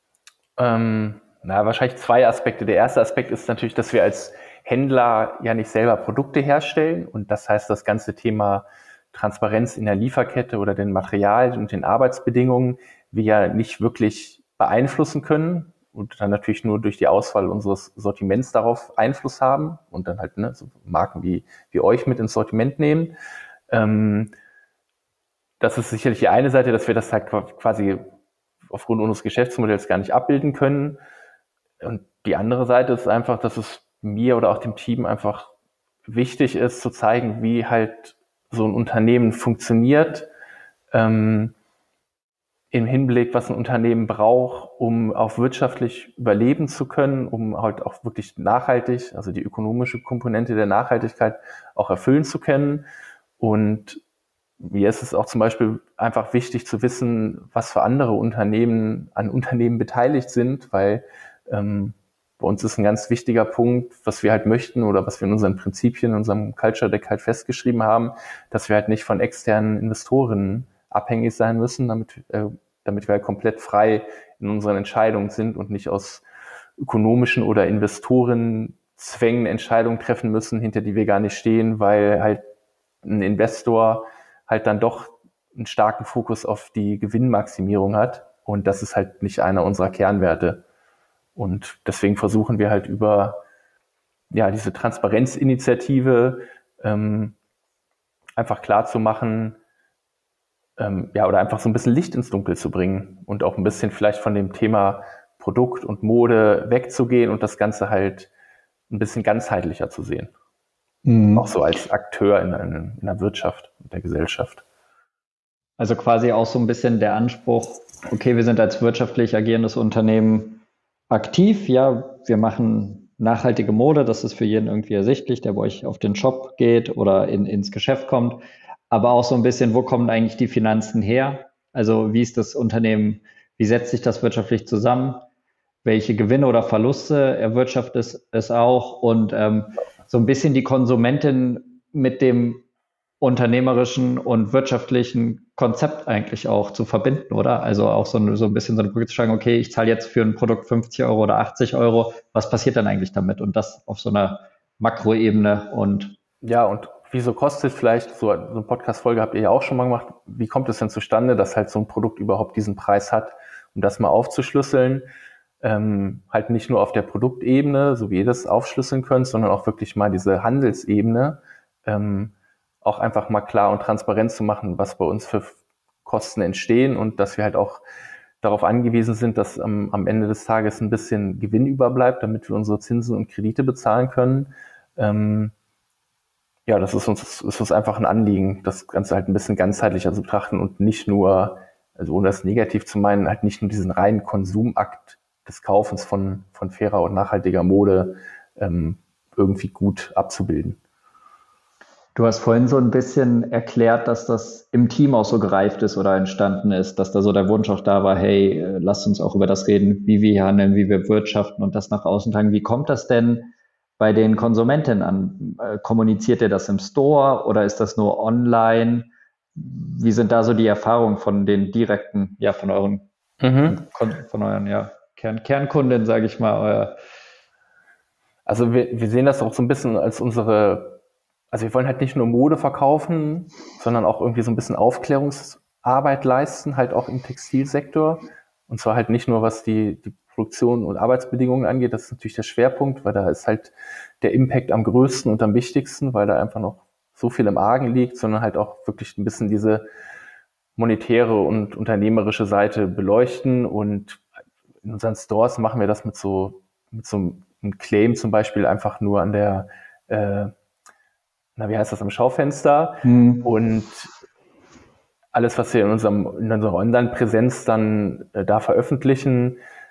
Ähm, na, wahrscheinlich zwei Aspekte. Der erste Aspekt ist natürlich, dass wir als Händler ja nicht selber Produkte herstellen. Und das heißt, das ganze Thema Transparenz in der Lieferkette oder den Materialien und den Arbeitsbedingungen wir ja nicht wirklich beeinflussen können und dann natürlich nur durch die Auswahl unseres Sortiments darauf Einfluss haben und dann halt ne, so Marken wie, wie euch mit ins Sortiment nehmen. Ähm, das ist sicherlich die eine Seite, dass wir das halt quasi aufgrund unseres Geschäftsmodells gar nicht abbilden können. Und die andere Seite ist einfach, dass es mir oder auch dem Team einfach wichtig ist, zu zeigen, wie halt so ein Unternehmen funktioniert. Ähm, im Hinblick, was ein Unternehmen braucht, um auch wirtschaftlich überleben zu können, um halt auch wirklich nachhaltig, also die ökonomische Komponente der Nachhaltigkeit auch erfüllen zu können. Und mir ist es auch zum Beispiel einfach wichtig zu wissen, was für andere Unternehmen an Unternehmen beteiligt sind, weil ähm, bei uns ist ein ganz wichtiger Punkt, was wir halt möchten oder was wir in unseren Prinzipien, in unserem Culture Deck halt festgeschrieben haben, dass wir halt nicht von externen Investoren abhängig sein müssen, damit äh, damit wir halt komplett frei in unseren Entscheidungen sind und nicht aus ökonomischen oder Investorenzwängen Entscheidungen treffen müssen, hinter die wir gar nicht stehen, weil halt ein Investor halt dann doch einen starken Fokus auf die Gewinnmaximierung hat. Und das ist halt nicht einer unserer Kernwerte. Und deswegen versuchen wir halt über ja, diese Transparenzinitiative ähm, einfach klar zu machen, ähm, ja, oder einfach so ein bisschen Licht ins Dunkel zu bringen und auch ein bisschen vielleicht von dem Thema Produkt und Mode wegzugehen und das Ganze halt ein bisschen ganzheitlicher zu sehen. Mhm. Auch so als Akteur in, in, in der Wirtschaft und der Gesellschaft. Also quasi auch so ein bisschen der Anspruch, okay, wir sind als wirtschaftlich agierendes Unternehmen aktiv, ja, wir machen nachhaltige Mode, das ist für jeden irgendwie ersichtlich, der bei euch auf den Shop geht oder in, ins Geschäft kommt aber auch so ein bisschen, wo kommen eigentlich die Finanzen her? Also wie ist das Unternehmen, wie setzt sich das wirtschaftlich zusammen? Welche Gewinne oder Verluste erwirtschaftet es auch? Und ähm, so ein bisschen die Konsumentin mit dem unternehmerischen und wirtschaftlichen Konzept eigentlich auch zu verbinden, oder? Also auch so, ein, so ein bisschen so eine Brücke zu sagen, okay, ich zahle jetzt für ein Produkt 50 Euro oder 80 Euro, was passiert dann eigentlich damit? Und das auf so einer Makroebene und ja, und wieso kostet vielleicht, so eine Podcast-Folge habt ihr ja auch schon mal gemacht, wie kommt es denn zustande, dass halt so ein Produkt überhaupt diesen Preis hat, um das mal aufzuschlüsseln, ähm, halt nicht nur auf der Produktebene, so wie ihr das aufschlüsseln könnt, sondern auch wirklich mal diese Handelsebene, ähm, auch einfach mal klar und transparent zu machen, was bei uns für Kosten entstehen und dass wir halt auch darauf angewiesen sind, dass am, am Ende des Tages ein bisschen Gewinn überbleibt, damit wir unsere Zinsen und Kredite bezahlen können. Ähm, ja, das ist uns, ist uns einfach ein Anliegen, das Ganze halt ein bisschen ganzheitlicher zu betrachten und nicht nur, also ohne das negativ zu meinen, halt nicht nur diesen reinen Konsumakt des Kaufens von, von fairer und nachhaltiger Mode ähm, irgendwie gut abzubilden. Du hast vorhin so ein bisschen erklärt, dass das im Team auch so gereift ist oder entstanden ist, dass da so der Wunsch auch da war, hey, äh, lasst uns auch über das reden, wie wir handeln, wie wir wirtschaften und das nach außen tragen. Wie kommt das denn, bei den Konsumenten an? Äh, kommuniziert ihr das im Store oder ist das nur online? Wie sind da so die Erfahrungen von den direkten, ja, von euren, mhm. von euren, ja, Kern, Kernkunden, sage ich mal, euer also wir, wir sehen das auch so ein bisschen als unsere, also wir wollen halt nicht nur Mode verkaufen, sondern auch irgendwie so ein bisschen Aufklärungsarbeit Arbeit leisten, halt auch im Textilsektor. Und zwar halt nicht nur, was die, die Produktion und Arbeitsbedingungen angeht, das ist natürlich der Schwerpunkt, weil da ist halt der Impact am größten und am wichtigsten, weil da einfach noch so viel im Argen liegt, sondern halt auch wirklich ein bisschen diese monetäre und unternehmerische Seite beleuchten. Und in unseren Stores machen wir das mit so, mit so einem Claim zum Beispiel einfach nur an der, äh, na, wie heißt das, am Schaufenster. Mhm. Und alles, was wir in, unserem, in unserer Online-Präsenz dann äh, da veröffentlichen,